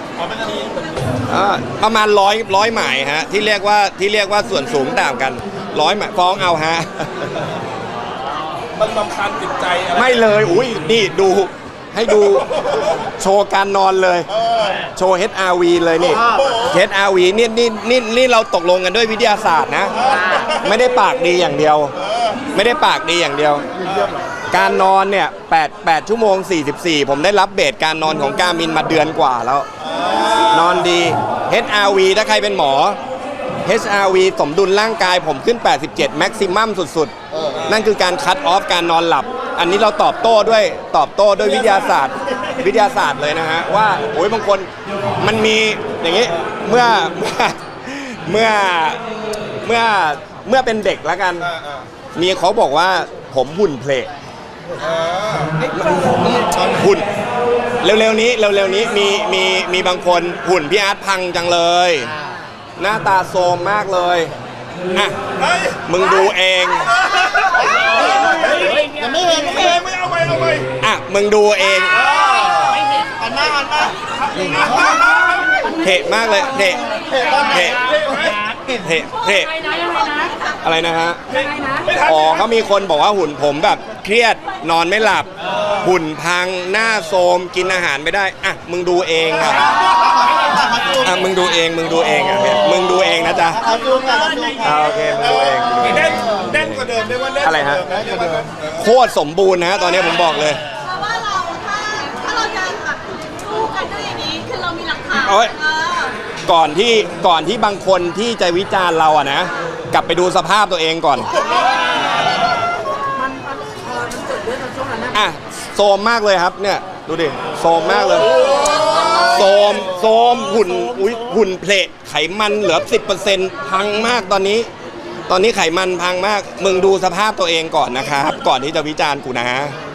อ่าประมาณร้อยร้อยหมายฮะที่เรียกว่าที่เรียกว่าส่วนสูงต่างกันร้อยหมายฟ้องเอาฮะ มันรำคาญจิตใจอะไรไม่เลย อุ้ยนี่ดูให้ดูโชว์การนอนเลยโชว์ HRV เลยนี่ HRV นี่นี่นี่นี่เราตกลงกันด้วยวิทยาศาสตร์นะ ไม่ได้ปากดีอย่างเดียว ไม่ได้ปากดีอย่างเดียว การนอนเนี่ย8 8ชั่วโมง 44 ผมได้รับเบสการนอนของการมินมาเดือนกว่าแล้ว นอนดี HRV ถ้าใครเป็นหมอ HRV สมดุลร่างกายผมขึ้น 87 แม็กซิมัมสุดๆ นั่นคือการคัดออฟการนอนหลับ อันนี้เราตอบโต้ด้วยตอบโต้ด้วยวิทยาศาสตร์ วิทยาศาสตร์เลยนะฮะ ว่าโอ้ยบางคนมันมีอย่างนี้เมื่อเมื่อเมื่อเมื่อเป็นเด็กแล้วกัน มีเขาบอกว่าผมหุ่นเพลทหุ่นเร็วๆนี้เร็วๆนี้มีมีมีบางคนหุ่นพี่อาร์ตพังจังเลย หน้าตาโทรมมากเลยอะมึงดูเองยังไม่เห็นไม่เอ้เห็ยนไม่เอาไปเอาไปอะมึงดูเองหันมาหันมาเทะมากเลยเทะเทะเทะเทะอะไรนะฮะ อ๋อเขามีคนบอกว่าหุ่นผมแบบเครียดนอนไม่หลับ หุ่นพังหน้าโทรมกินอาหารไม่ได้ อะ มึงดูเองอะอะมึงดูเอง มึงดูเองอะเนี่ยมึงดูเองนะจ๊ะเอาดูกันเอาดูกันอ่าโอเคมึงดูเองมึงดูเอแน่งนแน่นกว่าเดิมได้ว่าแน่นอะไรฮะ กว่าเดิมนะโคตรสมบูรณ์นะฮะตอนนี้ผมบอกเลย เพราะว่าเราถ้าถ้าเราจะแบบสู้กันด้วยอย่างนี้ คือเรามีหลักฐานโอ๊ย เออก่อนที่ก่อนที่บางคนที่จะวิจารณ์เราอะนะ กลับไปดูสภาพตัวเองก่อนมันมันเออมันเกิดเรื่องตอนช่วงนั้นนะอะ โซมมากเลยครับเนี่ยดูดิโซมมากเลยโซมโซมหุ่นอุ้ยหุ่นเพลทไขมันเหลือ10%พังมากตอนนี้ ตอนนี้ไขมันพังมาก มึงดูสภาพตัวเองก่อนนะครับ ก่อนที่จะวิจารณ์กูนะ